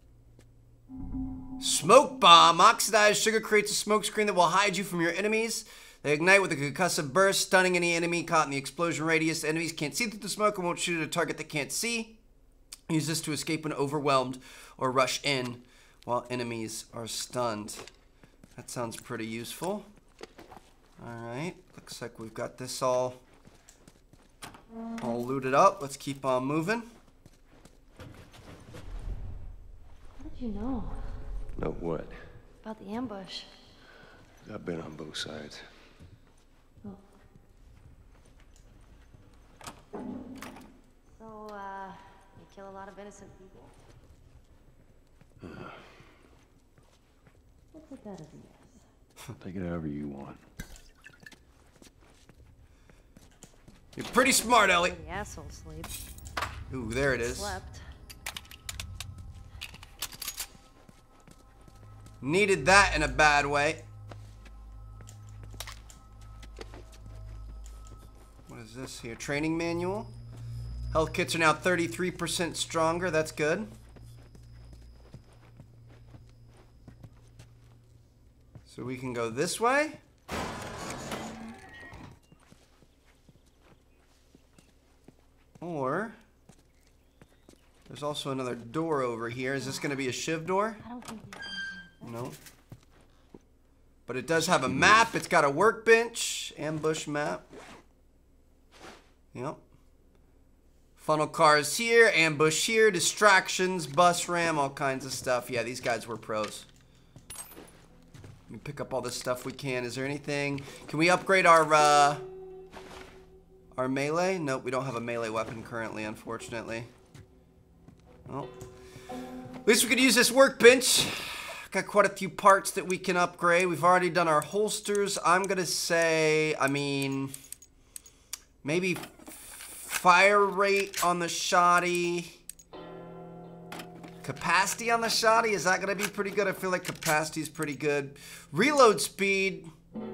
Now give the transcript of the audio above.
Smoke bomb. Oxidized sugar creates a smoke screen that will hide you from your enemies. They ignite with a concussive burst, stunning any enemy caught in the explosion radius. Enemies can't see through the smoke and won't shoot at a target they can't see. Use this to escape when overwhelmed or rush in while enemies are stunned. That sounds pretty useful. All right, looks like we've got this all, all looted up. Let's keep on moving. How did you know? Know what? about the ambush? I've been on both sides. Oh. So, uh, you kill a lot of innocent people? We'll put that as a yes. Take it however you want. You're pretty smart, Ellie. The asshole sleeps. Ooh, there it is. Slept. Needed that in a bad way. What is this here? Training manual. Health kits are now 33% stronger. That's good. So we can go this way. Or there's also another door over here. Is this going to be a shiv door? I don't think we No. But it does have a map. It's got a workbench. Ambush map. Yep. Funnel cars here. Ambush here. Distractions. Bus ram. All kinds of stuff. Yeah, these guys were pros. Let me pick up all the stuff we can. Is there anything? Can we upgrade our, uh... Our melee? Nope, we don't have a melee weapon currently, unfortunately. Well, at least we could use this workbench. Got quite a few parts that we can upgrade. We've already done our holsters. I'm gonna say, I mean, maybe fire rate on the shoddy. Capacity on the shoddy, is that gonna be pretty good? I feel like capacity is pretty good. Reload speed,